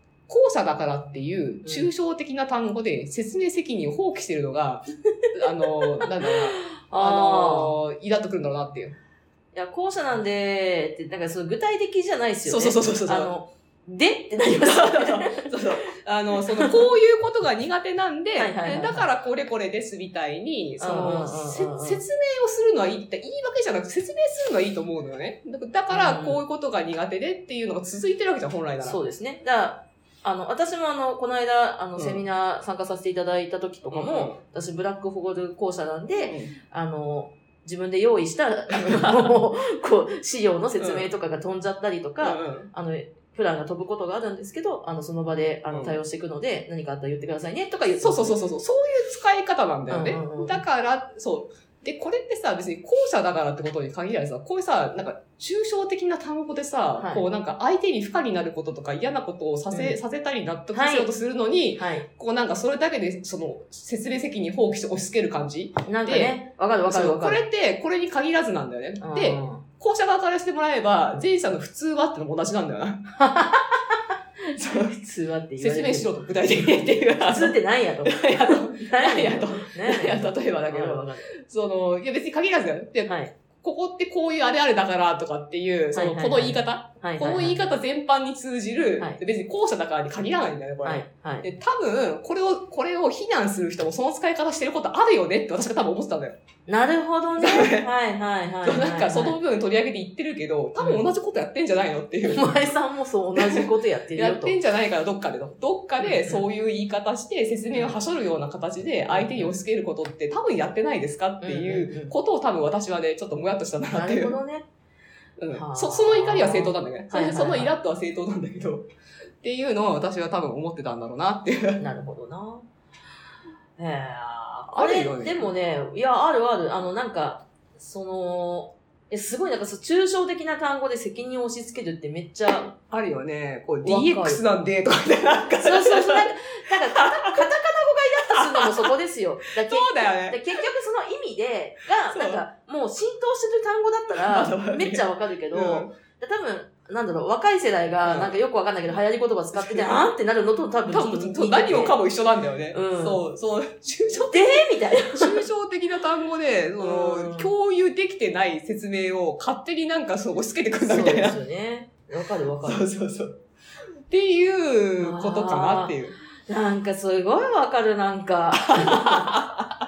後者だからっていう抽象的な単語で説明責任を放棄してるの が、あの、なんだろうな、あああ。の、イラッとくるんだろうなっていう。いや、後者なんで、って、なんかその具体的じゃないですよね。そうそうそうそうそうあの、でってなりますよね。そうそう。あの、その、こういうことが苦手なんで、はいはいはいはいだからこれこれですみたいに、そうんうんうんうの、んせ説明をするのはいいって、言い訳じゃなくて説明するのはいいと思うのよね。だだから、うんこういうことが苦手でっていうのが続いてるわけじゃん、本来なら。そうですね。だからあの、私もあの、この間、あの、うんセミナー参加させていただいた時とかも、私、ブラックホール校舎なんで、あの、自分で用意した、あの、 こう、資料の説明とかが飛んじゃったりとか、あの、プランが飛ぶことがあるんですけど、あの、その場で、あうの、ん対応していくので、何かあったら言ってくださいね、とか言って。そうそうそうそうそう。そういう使い方なんだよね。うんうんうんだから、そう。で、これってさ、別に後者だからってことに限らずさ、こういうさ、なんか、抽象的な単語でさ、はいこうなんか相手に負荷になることとか嫌なことをさせ、うんさせたり納得しようとするのに、はい。こうなんかそれだけで、その、説明責任放棄して押し付ける感じ。なんかね、わかるわかるそうわかこれる。って、これに限らずなんだよね。うで、ん後者側からしてもらえば、前者の普通はってのも同じなんだよ な。そう普通はって言説われて明るしろと、具体的にっていう。 普通って 何やと。何やと。何何やと。何やと。 何や例えばだけどわかるわかるその、いや別に限らずだよ。で、はい。ここってこういうあれあれだからとかっていう、その、はいはいこはいの言い方、はい。この言い方全般に通じる、はい別に後者だからに限らないんだよね、これ。はい。はい。で、多分、これを、これを非難する人もその使い方してることあるよねって私が多分思ってたんだよ。なるほどね。はいはいはい。そうなんかその部分取り上げて言ってるけど、多分同じことやってんじゃないのっていう。お前さんもそう同じことやってるやよっと。てんじゃないからどっかでの。どっかうんでうんそういう言い方して説明をはしょるような形で相手に押し付けることって多分やってないですかってうんうんいううんことを多分私はね、ちょっともやっとしたんだななっているうほ。ど ね。うんはあそその怒りは正当なんだけどね、そ はいはいはいそのイラッとは正当なんだけど、っていうのを私は多分思ってたんだろうなっていう。なるほどな。えー、ああるれよねでもね、いや、あるある。あの、なんか、その、えすごいなんかそう、抽象的な単語で責任を押し付けるってめっちゃ、あるよね。こうわかる DX なんでとかでなんか。そうそうそう、なんか、なんかカタ、 カタカナ語がイラッとするのもそこですよ。だけ そうだよねで結局その意味で、そが、うなんか、もう浸透してる単語だ ったまあまあら、ねめっちゃわかるけど、うんで多分、なんだろう、若い世代が、うんなんかよくわかんないけど、流行り言葉使ってて、うんあーってなるのと多分、多分、そう何もかも。も一緒なんだよね。うんそう、そう、抽象でみたいな。抽象的な単語で、その、うん共有できてない説明を勝手になんかそう押し付けてくるんだ みたいな。そうですよね。わかるわかそうる。そうそう。っていうことかなっていう。なんかすごいわかる、なんか。